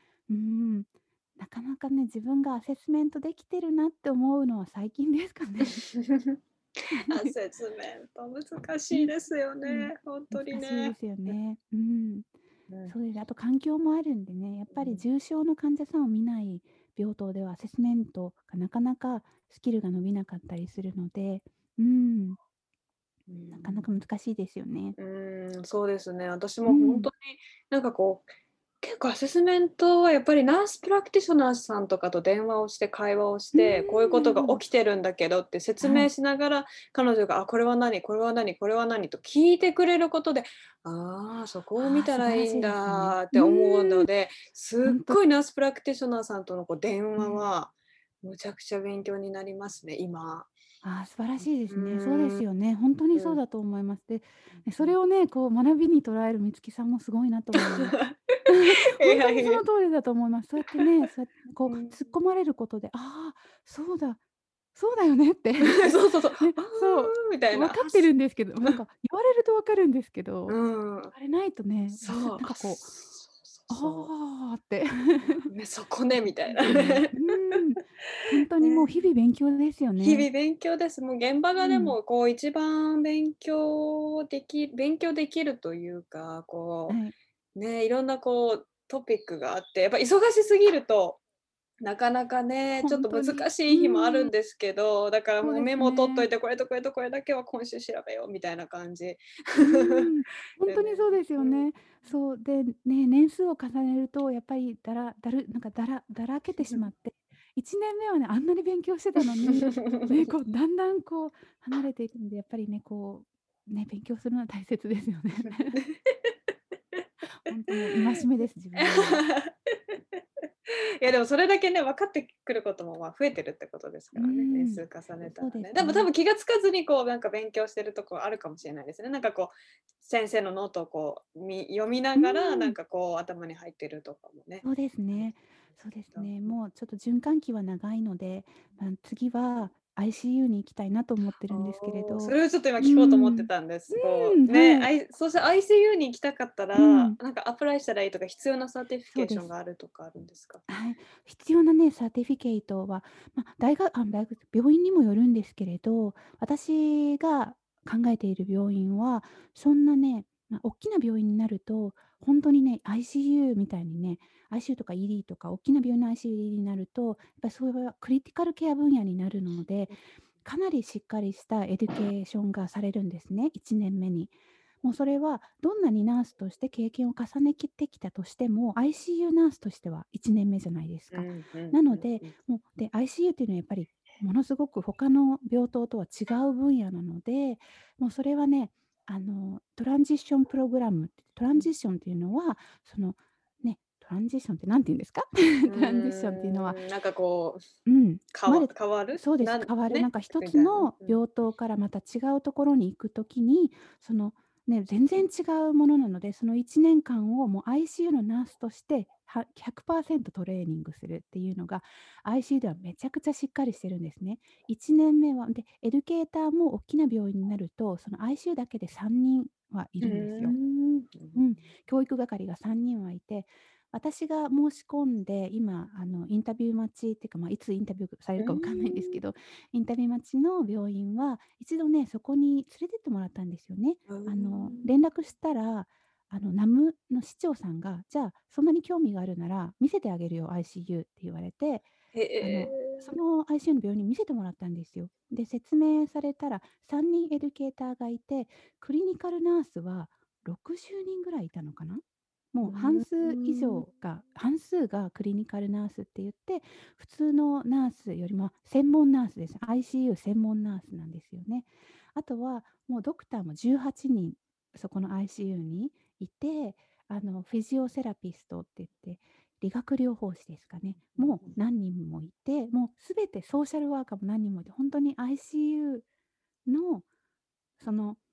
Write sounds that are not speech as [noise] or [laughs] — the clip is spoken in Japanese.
うーん、なかなかね、自分がアセスメントできてるなって思うのは最近ですかね。[laughs] アセスメント難うん、しいですようん。ね、ほんとにね。難しいですよね。うん。うん。そうですね、あと環境もあるんでね、やっぱりうん。重症の患者さんを見ない病棟ではアセスメントがなかなかスキルが伸びなかったりするので、うん。なかなん。か難しいですよね。うーん、そうですね。私うん。もほんとになんかこう、結構アセスメントはやっぱりナースプラクティショナーさんとかと電話をして会話をして、こういうん、ことが。起きてるんだけどって説明はい。しながら、彼女が、あ、これは何、これは何、これは何と聞いてくれることで、ああ、そこを見たらいいん。だっうて思う。ので、すっごいナースプラクティショナーさんとのこう電うん。話は、むちゃくちゃ勉強になりますね、今。ああ、素晴らしいですうね。そうで。すよね。ほんとにうん。そうだと思います。で、え、そうん。れをね、こう学びに捉える美月さんもすごいなと思います。[laughs] いほんとにそ。の通りだと思います。そうやってね、そうやってこううん。突っ込まれることで、ああ、そうだ、そうだよねって、[laughs] そうそうそう。[laughs] ね、あそう、あ、みたいな。分かってるんですけど、なんうん。か [laughs] 言われると分かるんですけうど、ーん。れないとね、そう、なんかこう。ああって。うん、ね、そこね、みたいなね。ね。うーん。ほんとにもうね。日々勉強ですよね。日々勉強です。もう現場がでうん。もこう一番勉強でき勉強できるというか、こはい。う、ね、いろんなこうトピックがあって、やっぱ忙しすぎると、なかなかね、ちょっと。難しうい日もあるーん。んですけど、だからもうメモ取っといね。て、これとこれとこれだけは今週調べようみたいな感じ。うーん、ほんでね、とにそうですようん。ね。そう、で、ね、年数を重ねるとやっぱりだらだるなんかだらだらけてしまって、1年目はね、あんなに勉強してたのに、[laughs] ね、こうだんだんこう離れていくんで、やっぱりね、こう、ね、勉強するのは大切ですよね。[laughs] ほんともう戒めです、自分。[laughs] いやでもそれだけね、分かってくることも、ま、増えてるってことですからね、年ん。数重ねたらね。でも多。分気が付かずにこうなんか勉強してるとこあるかもしれないですね。なんかこう、先生のノートをこう、み読みながら、なんん。かこう頭に入ってるとかもね、そうですね。そうですと。ね。もうちょっと循環器は長いので、ま、次は ICU に行きたいなと思ってるんですけれおお、そど。れをちょっと今聞こうと思ってん。たんです。うーん、ね、はい。そして ICU に行きたかったら、うん。なんかアプライしたらいいとか、必要なサーティフィケーション。があるとかあるんですか？はい。必要なね、サーティフィケイトは、ま、大があ、大学病院にもよるんですけれど、私が考えている病院は、そんなね、ま、おっきな病院になると、ほんとにね、ICU みたいにね、ICU とか ED とかおっきな病院の ICU、になると、やっぱそれはクリティカルケア分野になるので、かなりしっかりしたエデュケーションがされるんですね、1年目に。もうそれはどんなにナースとして経験を重ねてきたとしても、ICU ナースとしては1年目じゃないですか。うん、ふんなので。もう、で、ICU っていうのはやっぱりものすごく他の病棟とは違う分野なので、もうそれはね、あの、トランジッションプログラムトラうん。ンジッションっていうのは、その、ね、トランジッションって何て言うんですか？う [laughs] トランジッションっていうのはなんかこう、うん、かわ変わる？そうです、変わる。なんね、か一つのうん。病棟からまた違うところに行く時に、その、ね、全然違うものなので、その1年間をもう ICU のナースとして、は100%トレーニングするっていうのが、ICU ではめちゃくちゃしっかりしてるんですね。1年目はで、エデュケーターもおっきな病院になると、その ICU だけで3人はいるんですよ。ん。うん、教育係が3人はいて、私が申し込んで、今あのインタビュー待ちっていうか、ま、いつインタビューされるか分かんないんですけん。ど、インタビュー待ちの病院は、一度ね、そこに連れてってもらったんですよね。あの、ん。連絡したら、あの、NAM の市長さんが、じゃあ、そんなに興味があるなら見せてあげるよ、ICU って言われて、へあの、そえ。の ICU の病院に見せてもらったんですよ。で、説明されたら、3人エデュケーターがいて、クリニカルナースは60人ぐらいいたのかな？もう半数以ん。上が半数がクリニカルナースって言って、普通のナースよりも専門ナースです。ICU 専門ナースなんですよね。あとは、もうドクターも18人、そこの ICU にいて、あの、フィジオセラピストって言って、理学療法士ですかね、もう何人もいて、もう全てソーシャルワーカーも何人もいて、ほんとに ICU の、その、